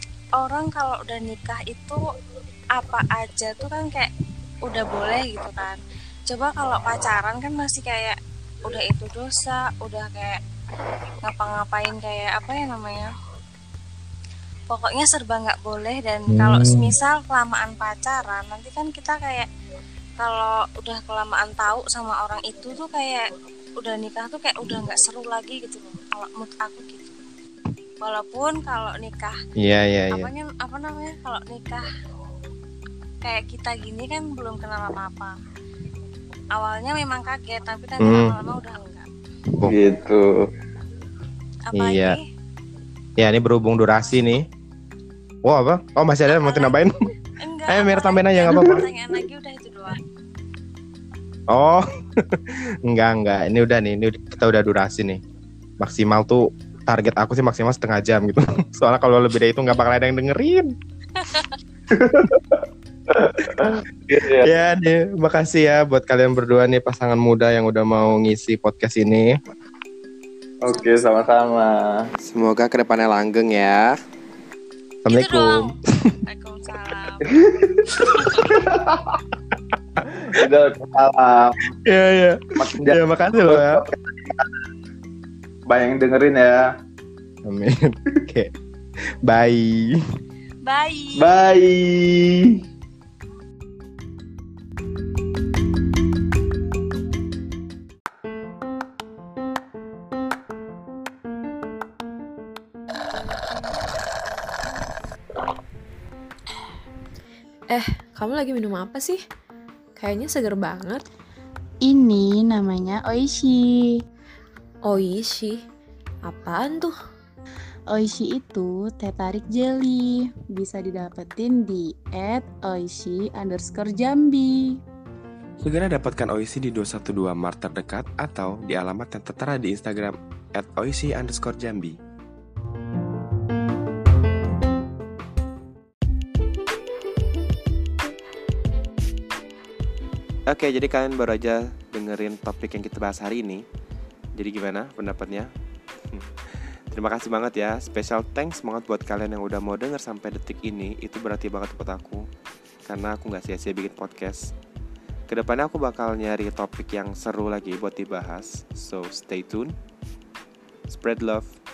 orang kalau udah nikah itu apa aja tuh kan kayak udah boleh gitu kan coba kalau pacaran kan masih kayak udah itu dosa udah kayak ngapa-ngapain kayak apa ya namanya pokoknya serba nggak boleh dan kalau Hmm. semisal kelamaan pacaran nanti kan kita kayak kalau udah kelamaan tahu sama orang itu tuh kayak udah nikah tuh kayak udah nggak seru lagi gitu loh kalau menurut aku gitu walaupun kalau nikah Iya iya iya. apanya apa namanya kalau nikah kayak kita gini kan belum kenal apa-apa awalnya memang kaget tapi nanti Hmm. lama-lama udah enggak Gitu. apalagi Iya. Ya ini berhubung durasi nih. Wah apa? Oh masih ada yang mau nambahin? enggak Ayo, Mir, tambahin aja, nggak apa-apa. pertanyaan lagi udah itu doang Oh, enggak enggak. Ini udah nih, ini udah- kita udah durasi nih. Maksimal tuh target aku sih maksimal setengah jam gitu. Soalnya kalau lebih dari itu nggak bakal ada yang dengerin. Gitu ya. Ya nih, makasih ya buat kalian berdua nih pasangan muda yang udah mau ngisi podcast ini. Oke, sama-sama. Semoga ke depannya langgeng ya. Gitu dong. Waalaikumsalam. Udah salam. Iya iya. Makin Ya makasih loh ya. banyak yang dengerin ya. Amin. Oke. Bye. Bye. Bye. Eh, kamu lagi minum apa sih? Kayaknya seger banget. Ini namanya Oishi. Oishi. Apaan tuh? Oishi itu teh tarik jelly. Bisa didapetin di at oishi underscore jambi. Segera dapatkan Oisi di 212 Mart terdekat atau di alamat yang tertera di Instagram at oisi underscore jambi. Oke, jadi kalian baru aja dengerin topik yang kita bahas hari ini. Jadi gimana pendapatnya? Terima kasih banget ya. Special thanks banget buat kalian yang udah mau denger sampai detik ini. Itu berarti banget buat aku. Karena aku nggak sia-sia bikin podcast. Ke depannya aku bakal nyari topik yang seru lagi buat dibahas. So stay tune. Spread love